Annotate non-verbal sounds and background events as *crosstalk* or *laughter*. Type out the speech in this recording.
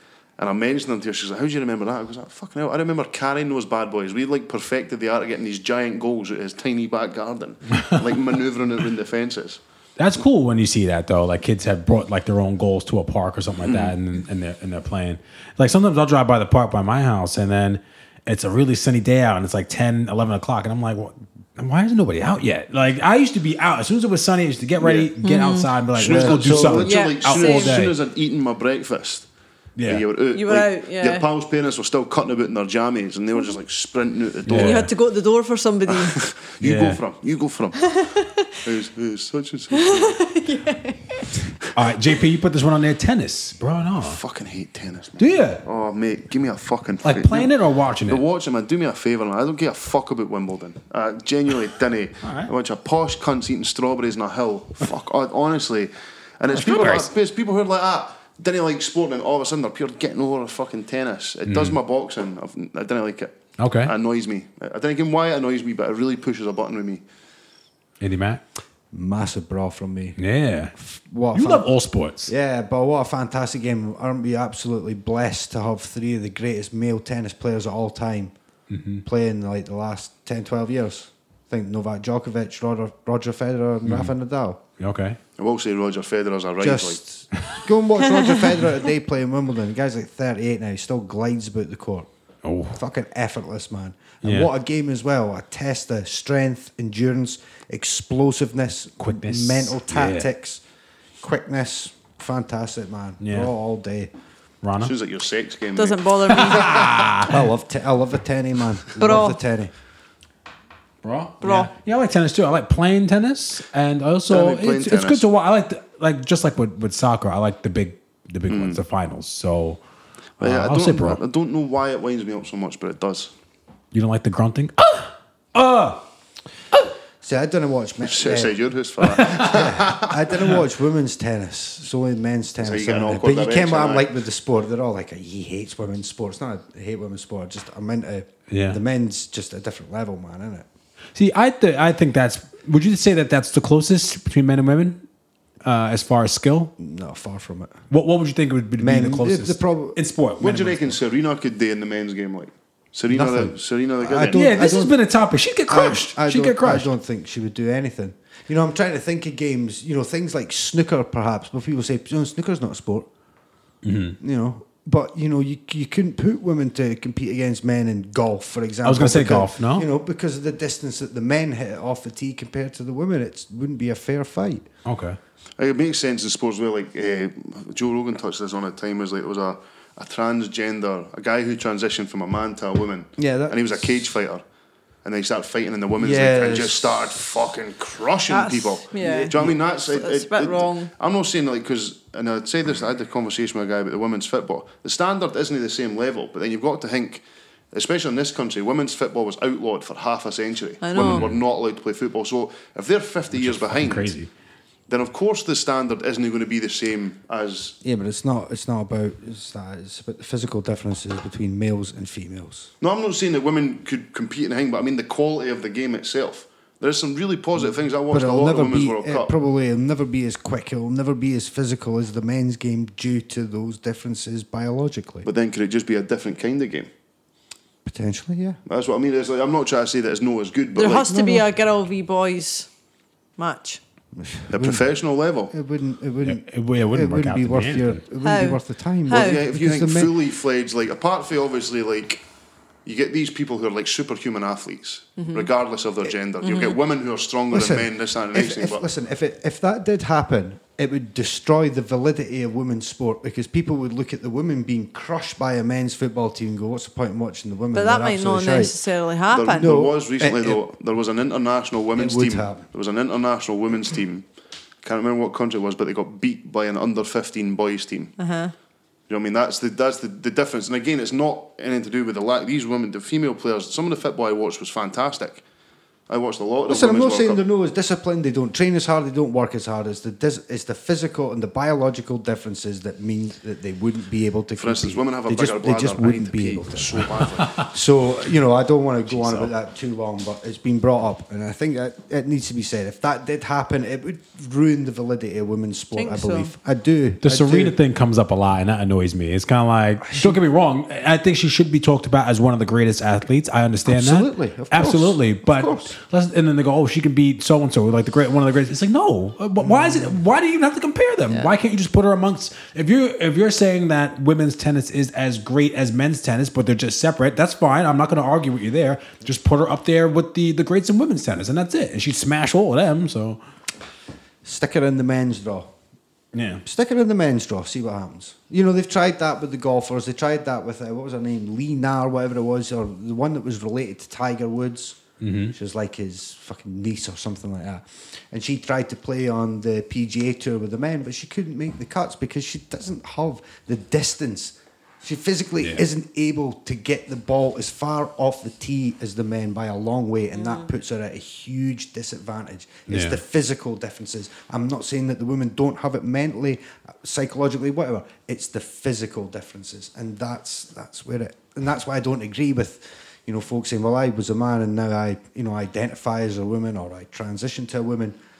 And I mentioned them to her. She's like, How do you remember that? I was like, Fucking hell. I remember carrying those bad boys. We like perfected the art of getting these giant goals out of his tiny back garden, like *laughs* manoeuvring it around the fences. That's cool when you see that though. Like kids have brought like their own goals to a park or something like that, and and they're and they're playing. Like sometimes I'll drive by the park by my house, and then it's a really sunny day out, and it's like 10, 11 o'clock, and I'm like, what? Why isn't nobody out yet? Like I used to be out as soon as it was sunny. I used to get ready, get outside, and be like, Soon let's as go I- do so something. Literally, Yeah, soon, same. as- All soon day. as I'd eaten my breakfast, Yeah. you were out. You were Like, out, yeah. Your pals' parents were still cutting about in their jammies, and they were just like sprinting out the door. Yeah. And you had to go to the door for somebody. You Yeah. go from. You go *laughs* from. it, was, it was such and such. All right, JP, you put this one on there. Tennis, bro, and all. fucking hate tennis. Man. Do you Oh mate, give me a fucking like fa- playing it or watching But it? watch it, man. Do me a favour, man. I don't give a fuck about Wimbledon. I genuinely *laughs* didn't. right. A bunch of posh cunts eating strawberries on a hill. Fuck, hon- honestly. And it's people, Strawberries. like, it's people who are like that. Didn't like sport, and all of a sudden they're pure getting over fucking tennis. It does my boxing. I've, I didn't like it. Mm. Okay. It annoys me. I don't get why it annoys me, but it really pushes a button with me. Andy Matt. massive bra from me. Yeah. What a You fan- love all sports. Yeah, but what a fantastic game. Aren't we absolutely blessed to have three of the greatest male tennis players of all time Mm-hmm. playing like the last 10, 12 years? I think Novak Djokovic, Roger, Roger Federer, and Rafa Mm-hmm. Nadal. Okay. I will say Roger Federer's a right like. Just go and watch Roger Federer today playing Wimbledon. The guy's like 38 now, he still glides about the court. Oh. Fucking effortless, man. And Yeah. what a game as well. A test of strength, endurance, explosiveness, Quickness. mental Yeah. tactics, quickness. Fantastic, man. Yeah. Raw all day. Rana. Sounds like your sex game. Doesn't bother *laughs* me. I love te- I love the tenny man. Bro. Love the tenny. Bro, Bra. Yeah. Yeah, I like tennis too. I like playing tennis, and also I like playing it's, it's good tennis. to watch. I like the, like just like with, with soccer, I like the big the big Mm. ones, the finals. So uh, Yeah, I, I'll don't, say bro. I don't know why it winds me up so much, but it does. you don't like the grunting? Ah! See, I didn't watch men- Should I eh, said your house for that. I didn't watch women's tennis. It's only men's tennis. you get an isn't it? awkward but you can't what direction, I'm aye. like with the sport. They're all like, he hates women's sports. Not I hate women's sport. Just I'm into Yeah. the men's just a different level, man, isn't it? See, I th- I think that's. Would you say that that's the closest between men and women uh, as far as skill? Not far from it. What What would you think would be Men- the the- closest? the prob- in sport. What do men you and women. reckon Serena could do in the men's game? Like Serena, Nothing. the, Serena, the I guy. don't- Yeah, this I has don't- been a topic. She'd get crushed. I, I She'd don't- get crushed. I don't think she would do anything. You know, I'm trying to think of Mm-hmm. games. You know, things like snooker, perhaps. But people say, "No, snooker's not a sport." You know, But you know, you, you couldn't put women to compete against men in golf, for example. gonna say because- golf, no? You know, because of the distance that the men hit off the tee compared to the women, it wouldn't be a fair fight. Okay. It makes sense in sports where, like, eh, Joe Rogan touched this on a time, was like, it was a, a transgender, a guy who transitioned from a man to a woman. Yeah, that- And he was a cage fighter. And they started fighting in the women's league and Yes. just started fucking crushing That's- people. yeah. Do you know what I mean? That's it, It's a bit wrong. I'm not saying like because, and I'd say this. I had a conversation with a guy about the women's football. The standard isn't at the same level, but then you've got to think, especially in this country, women's football was outlawed for half a century. I know. Women were not allowed to play football. So if they're 50 years behind, Crazy. then of course the standard isn't going to be the same as Yeah, but it's not. It's not about it's that. It's about the physical differences between males and females. no I'm not saying that women could compete in anything but I mean the quality of the game itself there's some really positive things I But watched a it'll lot of never women's be. World It Cup probably it'll never be as quick. It'll never be as physical as the men's game due to those differences biologically. but then could it just be a different kind of game Potentially, yeah. that's what I mean it's like, I'm not trying to say that it's no as good but There like, has to be a girl v boys match. the professional level It wouldn't. It wouldn't. It- it wouldn't work out be for the worth men, your. but- It wouldn't How? be worth the time. How? yeah, if you because think the men- fully fledged, like apart from obviously like you get these people who are like superhuman athletes, Mm-hmm. regardless of their gender. You'll get women who are stronger listen, than men, this that, and the if, next thing. if- But listen, if it, if that did happen, it would destroy the validity of women's sport because people would look at the women being crushed by a men's football team and go, "What's the point in watching the women?" But that They're might not absolute shite." necessarily there, happen. there No, was recently it- though there was an international women's would team. happen. There was an international women's team. Can't remember what country it was, but they got beat by an under fifteen boys team. Uh-huh. You know what I mean? That's the that's the, the difference. And again, it's not anything to do with the lack. These women, the female players, some of the football I watched was fantastic. I watched a lot of. the Listen, I'm Women's not World saying Cup. they're not as disciplined. They don't train as hard. They don't work as hard. It's the dis- it's the physical and the biological differences that mean that they wouldn't be able to. For instance, women have a they bigger just, bladder. They just I need wouldn't to be pee able to. so badly. *laughs* So you know, I don't want to go on about that too long, but it's been brought up, and I think that it needs to be said. If that did happen, it would ruin the validity of women's sport. Think I so. believe. I do. The I Serena do. thing comes up a lot, and that annoys me. It's kind of like, don't get me wrong. I think she should be talked about as one of the greatest athletes. I understand Absolutely, that. of course, absolutely. of But course. let's- and then they go, oh, she can beat so and so, like the great one of the greatest. It's like, no. Uh, but Why is it? Why do you even have to compare them? Why can't you just put her amongst? If you if you're saying that women's tennis is as great as men's tennis, but they're just separate, that's fine. I'm not going to argue with you there. Just put her up there with the the greats in women's tennis, and that's it. And she'd smash all of them. So stick her in the men's draw. yeah. Stick her in the men's draw. See what happens. You know, they've tried that with the golfers. They tried that with uh, what was her name, Lee Nar, whatever it was, or the one that was related to Tiger Woods. She was like his fucking niece or something like that. And she tried to play on the PGA tour with the men, but she couldn't make the cuts because she doesn't have the distance. She physically Yeah. isn't able to get the ball as far off the tee as the men by a long way, and that puts her at a huge disadvantage. It's Yeah. the physical differences. I'm not saying that the women don't have it mentally, psychologically, whatever. It's the physical differences, and that's that's where it, and that's why I don't agree with, you know, folks saying, "Well, I was a man and now I, you know, identify as a woman or I transition to a woman."